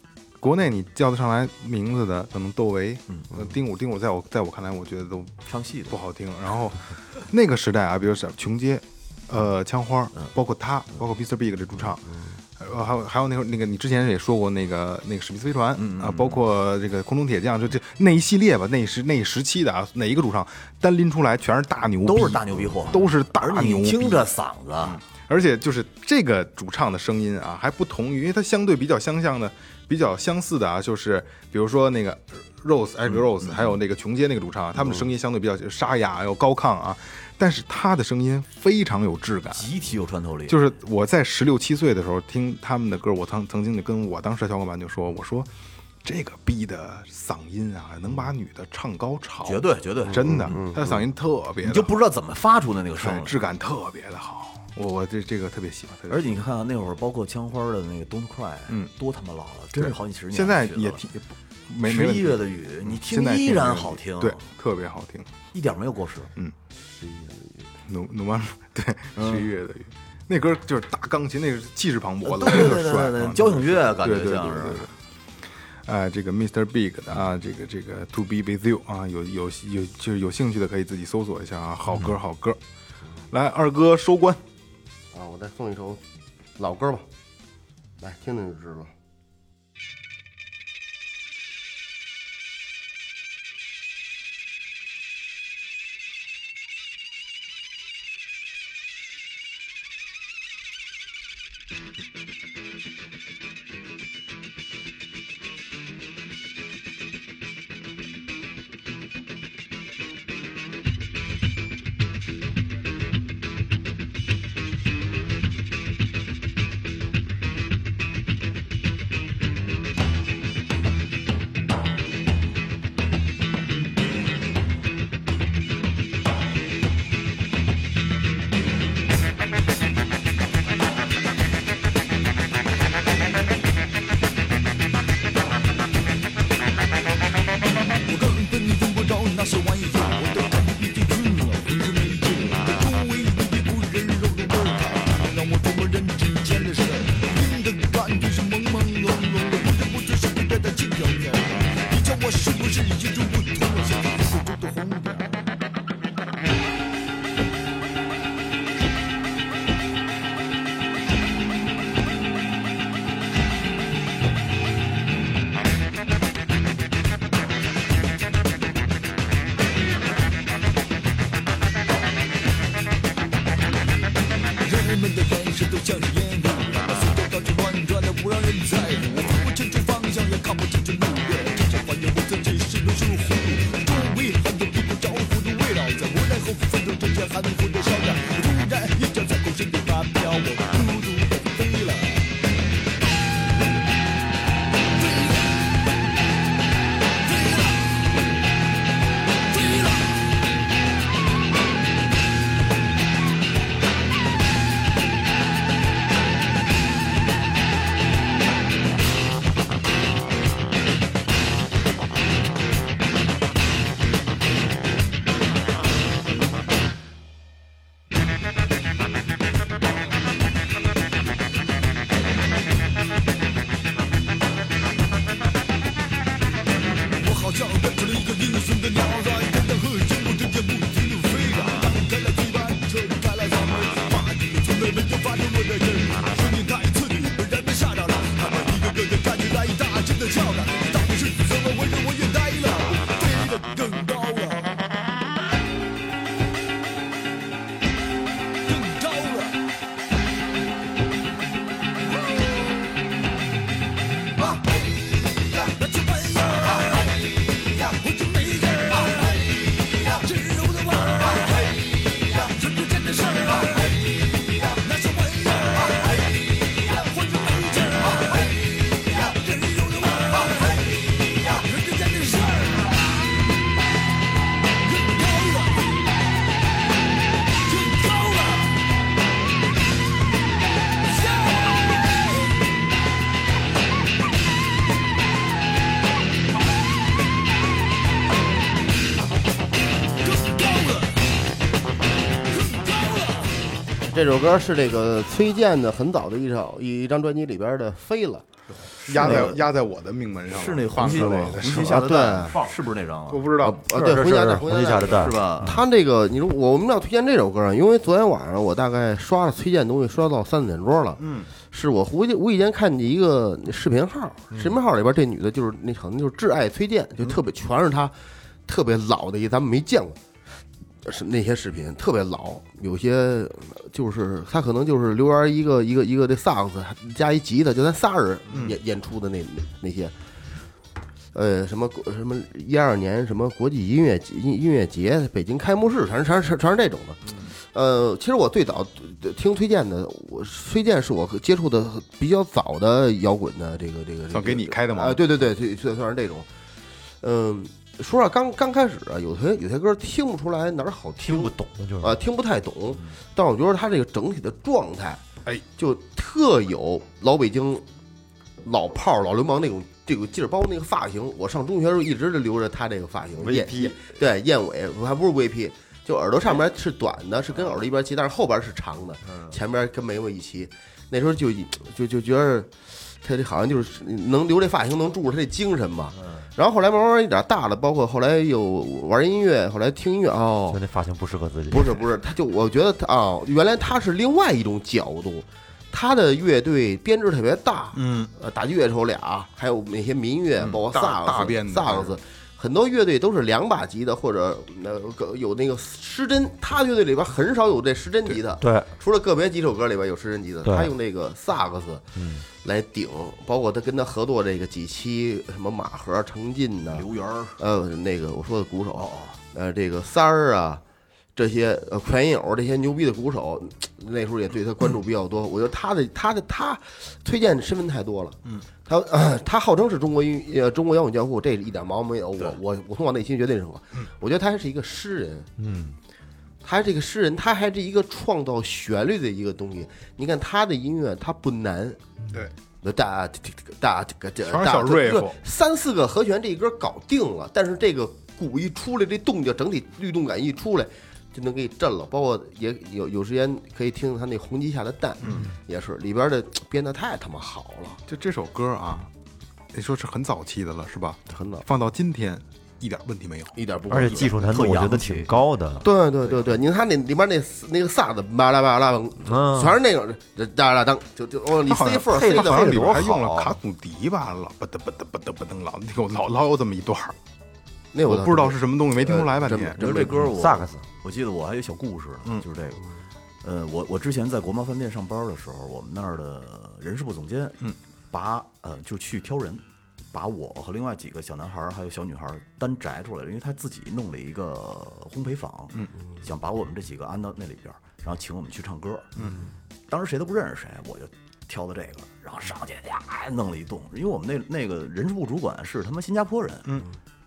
国内你叫得上来名字的，可能窦唯、呃丁武、丁武，在我在我看来，我觉得都嗯唱戏的不好听。然后 那个时代啊，比如是琼街，呃，枪花，嗯包括他，包括 Mr. Big 这主唱，呃，还有还有那会儿那个你之前也说过那个那个史密斯飞船嗯啊，包括这个空中铁匠，就这那一系列吧，那时那一时期的啊，哪一个主唱单拎出来全是大牛逼，都是大牛逼货，都是大而牛你逼听着嗓子，而且就是这个主唱的声音啊，还不同于，因为它相对比较相像的、比较相似的啊，就是比如说那个 Rose、Eric Rose，、还嗯有那个琼街那个主唱啊，他们的声音相对比较沙哑又高亢啊，但是他的声音非常有质感。集体有穿透力。就是我在十六七岁的时候听他们的歌，我曾曾经就跟我当时的小伙伴就说，我说这个逼的嗓音啊，能把女的唱高潮，绝对绝对，真的，哎他的嗓音特别的你就不知道怎么发出的那个声好了。质感特别的好。我我这这个特别喜欢，特别喜欢而且你看啊那会儿，包括枪花的那个《Don't Cry》，嗯，多他妈老了，真是对好几十年了。现在觉得也了挺也不没没十问一题月的雨，你听现在依然没问好题听，对，嗯特别好听。一点没有过时。努努曼对嗯十一月的雨，那歌就是大钢琴，那个是气势磅对礴的，呃对对特对帅对啊对，交响乐感对觉对对像对对是对。哎，这个 Mr. Big 的啊，这个这个 To Be With You 啊，有有有就是有兴趣的可以自己搜索一下啊，好嗯歌好歌。来，二哥收官，啊，我再送一首老歌吧，来听听就知道。我根本用不着那些玩意儿，我的战斗已经晕了，浑身没劲了。周围的一股人肉的味儿，它让我多么人之间的事儿。晕的感觉是朦朦胧胧的，不知不觉是被带到轻飘飘。你叫我是不是已经说不通了？像个口中的红点儿。人们的眼神都像是烟雾，把所有到处乱转的不让人在乎。我分不清楚方向，也看不清楚路标，这些还原我自己是路是虎。周围还有一股着火的味道，在我来后分钟之间还能浑身烧着。我突然一脚在空心里发飙，我孤独的飞了。我好像变成了一个英雄的鸟儿，跟着和烟雾之间不停地飞着。打开了嘴巴，扯开了嗓门，蚂蚁从来没有发现我的人，声音太刺耳，把人们吓着了。他们一个个的站起来，大声的叫着，到底是怎么回事？我也呆了，飞得更高了，更高了。啊呀，那就玩意儿啊！哎呀，我就没人儿啊！哎呀，真柔的味儿啊！哎呀，纯纯真的事儿啊！哎呀，那是玩意儿啊！哎呀，我就没劲儿啊！哎呀，真柔的味儿啊！哎呀，纯纯真的事儿啊！更高了，更高了，呀！这首歌是这个崔健的很早的一首一张专辑里边的《飞了》，压在压在我的命门上了，是那放红旗出吗来的红旗是吧下的蛋对放是不是那张啊我不知道啊，对，回家的回家是吧？他这个，你说我们要推荐这首歌啊，因为昨天晚上我大概刷了推荐东西，刷到三四点钟了。嗯，是我无意无意间看见一个视频号，视频号里边这女的就是那可能就是挚爱崔健，就特别全是她，特别老的一咱们没见过。是那些视频特别老，有些就是她可能就是留园一个一个一个这萨克斯加一吉他，就咱仨人演、演出的那那些，呃，什么国什么一二年什么国际音乐节音音乐节北京开幕式，全是全是全是这种的。呃，其实我最早呃听推荐的，我推荐是我接触的比较早的摇滚的这个这个。算给你开的吗啊、对对对，对算算是这种。嗯、说实话，刚刚开始啊，有些有些歌听不出来哪儿好听，听不懂就是啊，听不太懂。但我觉得它这个整体的状态，哎，就特有老北京老炮儿、老流氓那种这个劲儿，包括那个发型。我上中学的时候一直就留着他这个发型，燕燕对燕尾，我还不是 VP，就耳朵上面是短的，是跟耳朵一边齐，但是后边是长的，前边跟眉毛一齐。那时候就就就觉得他这好像就是能留这发型，能注入他这精神吧。然后后来慢慢一点大了，包括后来又玩音乐，后来听音乐哦，就那发型不适合自己。不是不是，他就我觉得他啊、原来他是另外一种角度，他的乐队编制特别大，嗯，呃，打击乐手俩，还有那些民乐，包括大萨大克编斯、的萨克斯，很多乐队都是两把吉他或者呃个有那个失真，他乐队里边很少有这失真吉他，对对除了个别几首歌里边有失真吉他，对他用那个萨克斯嗯来顶，包括他跟他合作这个几期什么马和、程进呐、刘源儿，呃，那个我说的鼓手，呃，这个三儿啊，这些呃全友这些牛逼的鼓手，那时候也对他关注比较多。我觉得他的他的他推荐的身份太多了，嗯，他、呃他 号称是中国音乐呃中国摇滚教父，这一点毛病没有。我我我从我内心绝对认可。我觉得他还是一个诗人，嗯，他这个诗人，他还是一个创造旋律的一个东西。你看他的音乐，他不难，对，大大这个全是小大这个 riff 三四个和弦这一歌搞定了，但是这个鼓一出来，这动静整体律动感一出来，就能给你震了。包括也有有时间可以听他那红旗下的蛋，嗯，也是里边的编的太他妈好了，就这首歌啊，你说是很早期的了，是吧？很早，放到今天一点问题没有，一点不而且技术难度我觉得挺高的，对对对对，你看那里面那那个萨子巴拉巴拉，嗯全是那种这哒啦当，就就哦，你他好 C 像缝他 C 好像的里边还用了卡古笛吧，老不噔不噔不噔不噔老那个老老有这么一段儿，那我倒不知道没是什么东西，没听出来半天。你说这歌我萨克斯，我记得我还有小故事呢，就是这个。呃，我我之前在国贸饭店上班的时候，我们那儿的人事部总监，嗯，把呃就去挑人，把我和另外几个小男孩儿还有小女孩儿单摘出来了，因为他自己弄了一个烘焙坊，嗯，想把我们这几个安到那里边儿，然后请我们去唱歌，嗯，当时谁都不认识谁，我就挑的这个，然后上去呀弄了一顿，因为我们那那个人事部主管是他妈新加坡人，嗯，